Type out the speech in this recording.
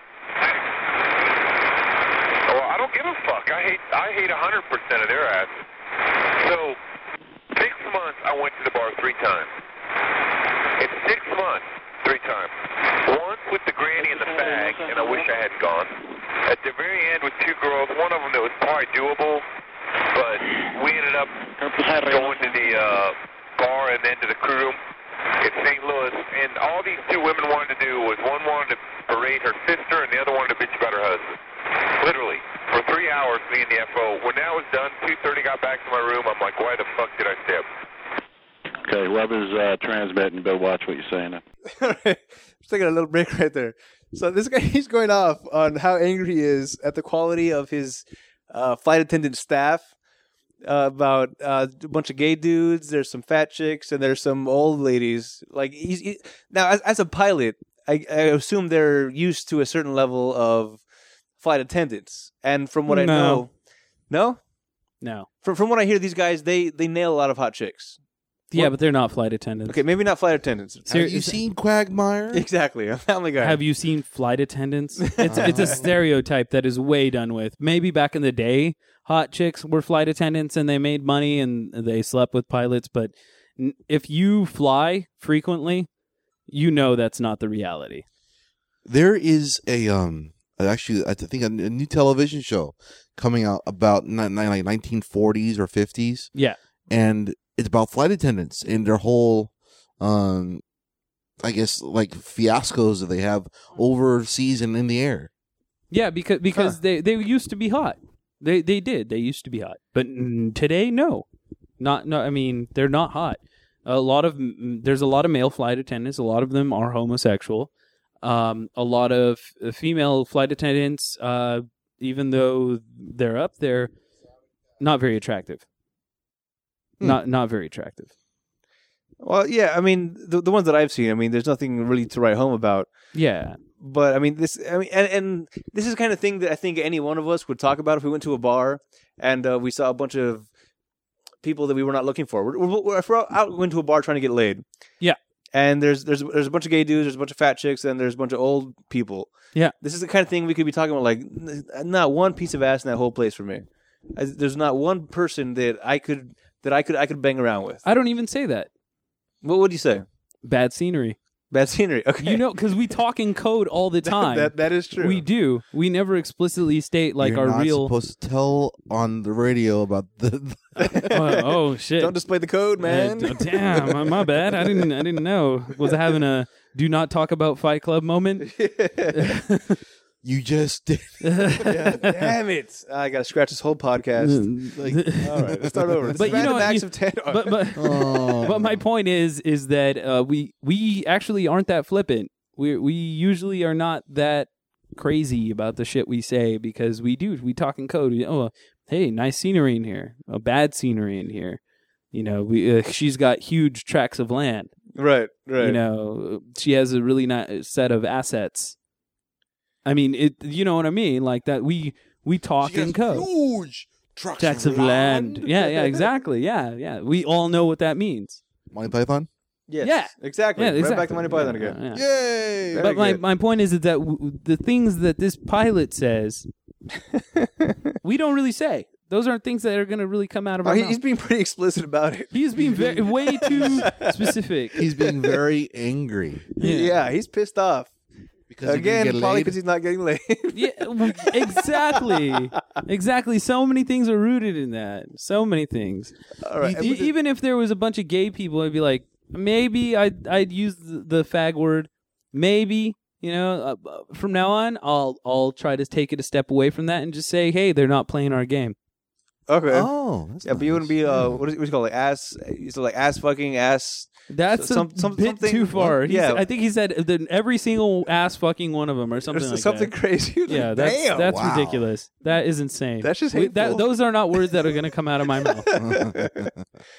Oh, I don't give a fuck. I hate I hate a hundred percent of their ass. So six months I went to the bar three times. In six months, three times. Once with the granny and the fag, and I wish I had gone. At the very end with two girls, one of them that was probably doable, but we ended up going to the uh, bar and then to the crew room in St. Louis, and all these two women wanted to do was one wanted to berate her sister, and the other wanted to bitch about her husband. Literally, for three hours, me and the FO. When that was done, 2:30 got back to my room. I'm like, why the fuck did I stay up? Okay, Weber's uh, transmitting. Better watch what you're saying. Alright. Just taking a little break right there. So this guy he's going off on how angry he is at the quality of his uh, flight attendant staff. Uh, about uh, a bunch of gay dudes. There's some fat chicks and there's some old ladies. Like he's he, now as, as a pilot, I, I assume they're used to a certain level of flight attendants. And from what I know, No. no, no. from from what I hear, these guys they they nail a lot of hot chicks. Yeah, but they're not flight attendants. Okay, maybe not flight attendants. Have you seen Quagmire? Exactly, a Family Guy. Have you seen flight attendants? It's it's a stereotype that is way done with. Maybe back in the day, hot chicks were flight attendants and they made money and they slept with pilots. But n- if you fly frequently, you know that's not the reality. There is a um. Actually, I think a, a new television show coming out about ni- ni- like 1940s or 50s. Yeah. and it's about flight attendants and their whole, um, I guess like fiascos that they have overseas and in the air. Yeah, because because they they used to be hot. They they did. They used to be hot. But mm, today, no, not no. I mean, they're not hot. A lot of mm, there's a lot of male flight attendants. A lot of them are homosexual. Um, a lot of uh, female flight attendants, uh, even though they're up there, not very attractive. Hmm. Not not very attractive. Well, yeah, I mean the the ones that I've seen, I mean, there's nothing really to write home about. Yeah, But I mean, this, I mean, and, and this is the kind of thing that I think any one of us would talk about if we went to a bar and uh, we saw a bunch of people that we were not looking for. We're, we're, we're, if we're out we went to a bar trying to get laid. Yeah. And there's there's there's a bunch of gay dudes, there's a bunch of fat chicks, and there's a bunch of old people. Yeah. This is the kind of thing we could be talking about. Like, n- not one piece of ass in that whole place for me. I, there's not one person that I could that I could I could bang around with. I don't even say that. What would you say? Bad scenery. Bad scenery. Okay. You know, because we talk in code all the time. That that is true. We do. We never explicitly state like You're our not real. supposed to tell on the radio about the. oh, oh shit! Don't display the code, Uh, man. d- damn, my- my bad. I didn't. I didn't know. Was I having a do not talk about Fight Club moment. You just did. Damn it! I gotta scratch this whole podcast. Like, All right, let's start over. But you know Random what, acts you- of ten. but but, Oh. but my point is is that uh, we we actually aren't that flippant. We we usually are not that crazy about the shit we say because we do we talk in code. We, oh, hey, nice scenery in here. A bad scenery in here. You know, we uh, she's got huge tracts of land. right, right. You know, she has a really nice set of assets. I mean, it. You know what I mean? Like that. We we talk She has in code. Huge trucks Tracts of land. Yeah, yeah, exactly. Yeah, yeah. We all know what that means. Monty Python. Yes, Yeah. exactly. Yeah, Right back to Monty Python again. Yeah, yeah. Yay! Very But my, good. my point is that w- the things that this pilot says, we don't really say. Those aren't things that are going to really come out of Oh, our he- mouth. he's being pretty explicit about it. He's being very, way too specific. He's being very angry Yeah, he's pissed off because he didn't again, get probably laid. because he's not getting laid. Yeah, w- exactly. exactly. So many things are rooted in that. So many things. All right, E- and with the- even if there was a bunch of gay people, I'd be like, maybe I'd I'd use the, the fag word. Maybe you know, uh, uh, from now on, I'll I'll try to take it a step away from that and just say, hey, they're not playing our game. okay. Oh, that's Yeah, but you wouldn't nice. be uh, Hmm. what is, what is it called? Like ass, so like ass fucking ass. That's So- some- a some- bit something- too far. what? He Yeah. said- I think he said that every single ass fucking one of them or Or something something like that. crazy. Like, Yeah, that's Damn, that's wow. ridiculous. That is insane. That's just that, hateful. those are not words that are going to come out of my mouth. And what